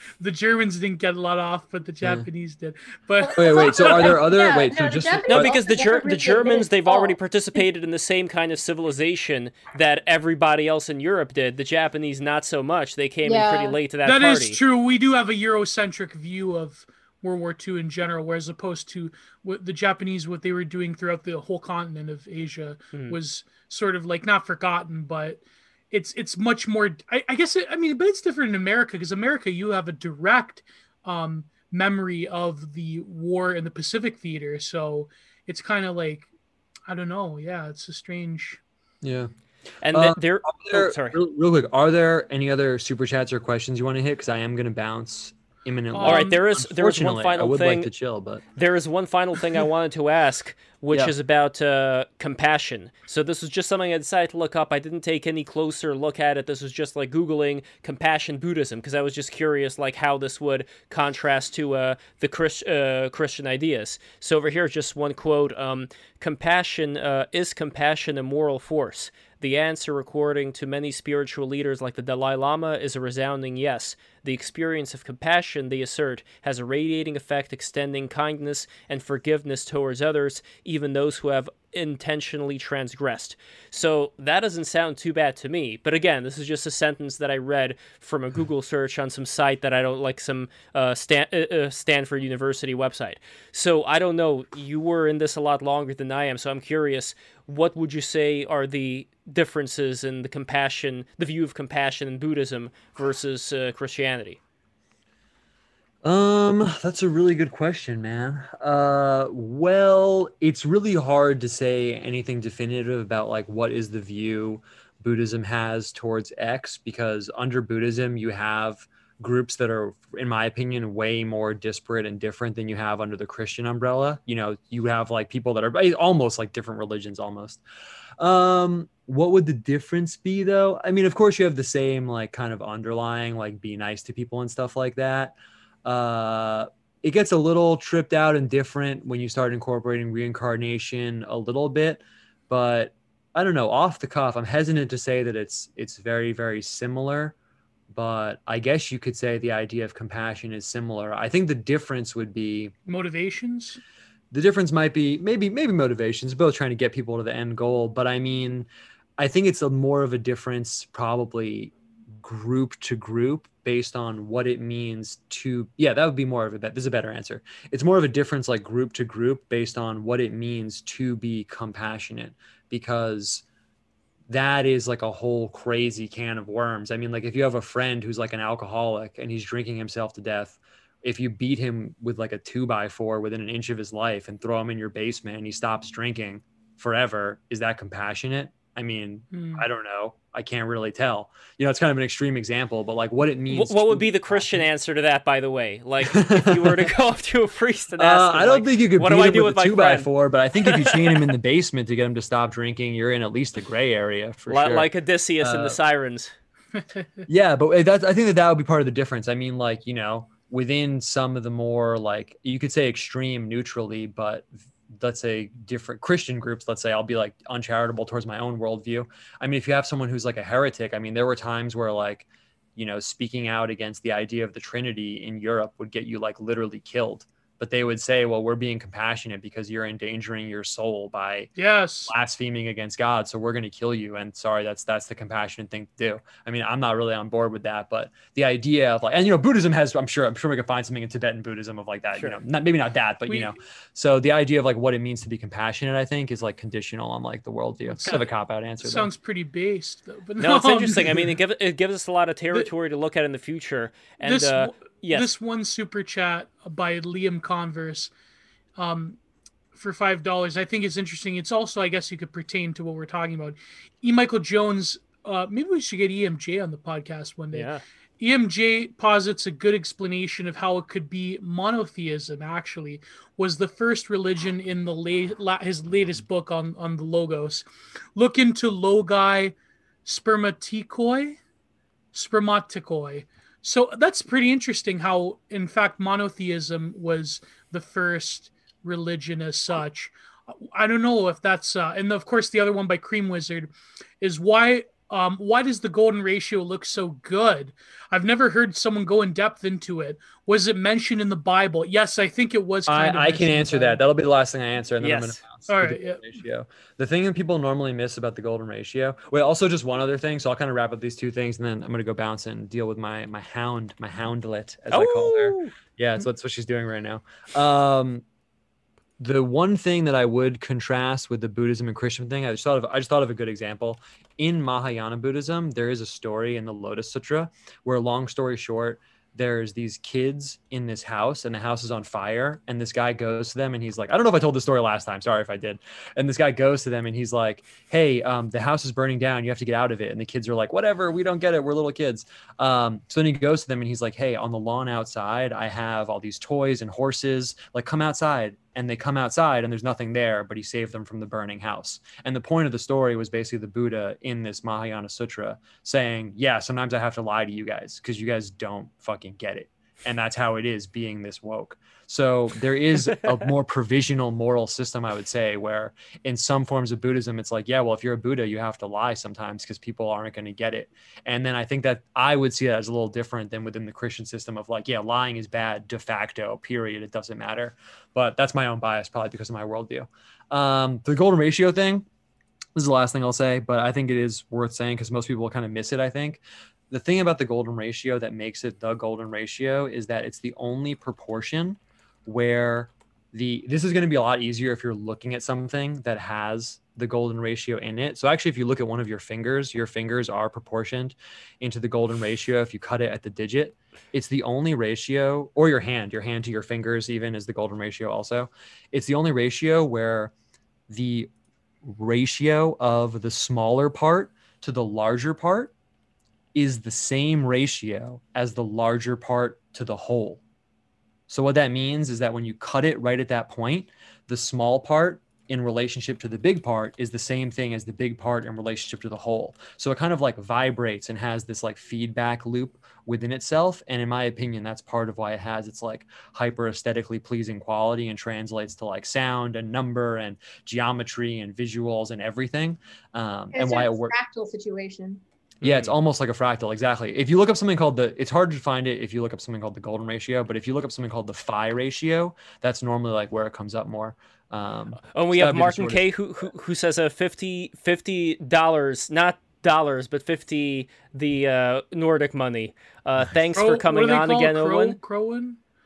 the Germans didn't get a lot off, but the Japanese did. But Wait, wait. So are there other? Yeah, wait. So no, the just Japanese- No, because the Ger- the Germans they've already participated in the same kind of civilization that everybody else in Europe did. The Japanese not so much. They came in pretty late to that, that is party. true. We do have a Eurocentric view of World War II in general, whereas opposed to what the Japanese, what they were doing throughout the whole continent of Asia Hmm. was sort of like not forgotten, but it's it's much more. I, I guess it, I mean, but it's different in America because America, you have a direct um, memory of the war in the Pacific theater, so it's kind of like I don't know. Yeah, it's a strange. yeah. And Uh, there, Are there- oh, sorry. Real, real quick, are there any other super chats or questions you want to hit? Because I am going to bounce imminently. All right, there is- there is one final I would thing- like to chill, but There is one final thing I wanted to ask. which Yeah. is about uh, compassion. So this was just something I decided to look up. I didn't take any closer look at it. This was just like googling compassion Buddhism because I was just curious, like how this would contrast to uh, the Chris- uh, Christian ideas. So over here, just one quote: um, "Compassion uh, is compassion a moral force." The answer, according to many spiritual leaders like the Dalai Lama, is a resounding yes. The experience of compassion, they assert, has a radiating effect extending kindness and forgiveness towards others, even those who have intentionally transgressed. So that doesn't sound too bad to me. But again, this is just a sentence that I read from a Google search on some site that I don't like, some uh, Stan- uh, uh, Stanford University website. So I don't know. You were in this a lot longer than I am, so I'm curious. What would you say are the differences in the compassion, the view of compassion in Buddhism versus uh, Christianity? Um, that's a really good question, man. Uh, well, it's really hard to say anything definitive about like what is the view Buddhism has towards X because under Buddhism you have groups that are in my opinion way more disparate and different than you have under the Christian umbrella. You know, you have like people that are eh, almost like different religions almost. Um, what would the difference be though? I mean, of course you have the same like kind of underlying like be nice to people and stuff like that uh it gets a little tripped out and different when you start incorporating reincarnation a little bit but i don't know off the cuff i'm hesitant to say that it's it's very very similar but i guess you could say the idea of compassion is similar i think the difference would be Motivations. the difference might be maybe maybe motivations both trying to get people to the end goal but i mean i think it's a more of a difference probably group to group based on what it means to yeah that would be more of a bet this is a better answer. It's more of a difference like group to group based on what it means to be compassionate because that is like a whole crazy can of worms. I mean like if you have a friend who's like an alcoholic and he's drinking himself to death if you beat him with like a two by four within an inch of his life and throw him in your basement and he stops drinking forever is that compassionate i mean Hmm. I don't know. I can't really tell. You know, it's kind of an extreme example, but like what it means. What, what would be the Christian answer to that, by the way? Like, if you were to go up to a priest and ask, Uh, him, I don't like, think you could what beat do I do with, with a my two by four, but I think if you chain him in the basement to get him to stop drinking, you're in at least a gray area for li- sure. like Odysseus in Uh, the Sirens. yeah, but that's I think that that would be part of the difference. I mean, like you know, within some of the more like you could say extreme neutrally, but let's say different Christian groups, let's say I'll be like uncharitable towards my own worldview. I mean, if you have someone who's like a heretic, I mean, there were times where like, you know, speaking out against the idea of the Trinity in Europe would get you like literally killed. But they would say, well, we're being compassionate because you're endangering your soul by Yes. blaspheming against God, so we're going to kill you. And sorry, that's that's the compassionate thing to do. I mean, I'm not really on board with that, but the idea of like, and you know, Buddhism has, I'm sure, I'm sure we could find something in Tibetan Buddhism of like that. Sure. You know, not maybe not that, but We- you know, so the idea of like what it means to be compassionate, I think, is like conditional on like the worldview. It's kind of a cop out answer. though. Sounds pretty based though. But No, it's um, interesting. I mean, it gives it gives us a lot of territory to look at in the future. And this uh, w- yes, this one super chat by Liam Converse um for five dollars I think it's interesting. It's also I guess you could pertain to what we're talking about. E. Michael Jones. Uh, maybe we should get EMJ on the podcast one day. yeah, EMJ posits a good explanation of how it could be monotheism. Actually, was the first religion in the late la- his latest book on on the logos. Look into logoi spermatikoi, spermatikoi. So that's pretty interesting. How in fact monotheism was the first religion as such. I don't know if that's uh, and of course the other one by Cream Wizard is why um, why does the golden ratio look so good? I've never heard someone go in depth into it. Was it mentioned in the Bible? Yes, I think it was. I, of I can mentioned in the answer that. That'll be the last thing I answer, and then I'm Yes. gonna bounce. All The right, golden ratio. The thing that people normally miss about the golden ratio. Wait, also just one other thing. So I'll kind of wrap up these two things, and then I'm gonna go bounce and deal with my my hound, my houndlet, as I call her. Oh, Yeah, so that's what she's doing right now. Um, the one thing that I would contrast with the Buddhism and Christian thing, I just thought of I just thought of a good example. In Mahayana Buddhism, there is a story in the Lotus Sutra where, long story short, there's these kids in this house and the house is on fire and this guy goes to them and he's like i don't know if i told this story last time sorry if i did. And this guy goes to them and he's like hey um, the house is burning down you have to get out of it. And the kids are like whatever we don't get it we're little kids. Um, so then he goes to them and he's like hey on the lawn outside i have all these toys and horses like come outside and they come outside and there's nothing there, but he saved them from the burning house. And the point of the story was basically the Buddha in this Mahayana Sutra saying, Yeah, sometimes I have to lie to you guys because you guys don't fucking get it. And that's how it is being this woke. So there is a more provisional moral system, I would say, where in some forms of Buddhism, it's like, yeah, well, if you're a Buddha, you have to lie sometimes because people aren't going to get it. And then I think that I would see that as a little different than within the Christian system of like, yeah, lying is bad de facto, period. It doesn't matter. But that's my own bias, probably because of my worldview. Um, the golden ratio thing, this is the last thing I'll say, but I think it is worth saying because most people kind of miss it, I think the thing about the golden ratio that makes it the golden ratio is that it's the only proportion where the this is going to be a lot easier if you're looking at something that has the golden ratio in it. So actually if you look at one of your fingers, your fingers are proportioned into the golden ratio if you cut it at the digit. It's the only ratio or your hand, your hand to your fingers even is the golden ratio also. It's the only ratio where the ratio of the smaller part to the larger part is the same ratio as the larger part to the whole. So what that means is that when you cut it right at that point, the small part in relationship to the big part is the same thing as the big part in relationship to the whole. So it kind of like vibrates and has this like feedback loop within itself. And in my opinion, that's part of why it has its like hyper aesthetically pleasing quality and translates to like sound and number and geometry and visuals and everything. Um, and why it works. Fractal situation. Yeah, it's almost like a fractal. Exactly. If you look up something called the, it's hard to find it if you look up something called the golden ratio, but if you look up something called the phi ratio, that's normally like where it comes up more. Um, and we so have that'd be the Martin K who, who who says a 50 dollars, not dollars, but fifty the uh, Nordic money. Uh, thanks Crow- for coming on called? again, Crow, Owen. Crowan?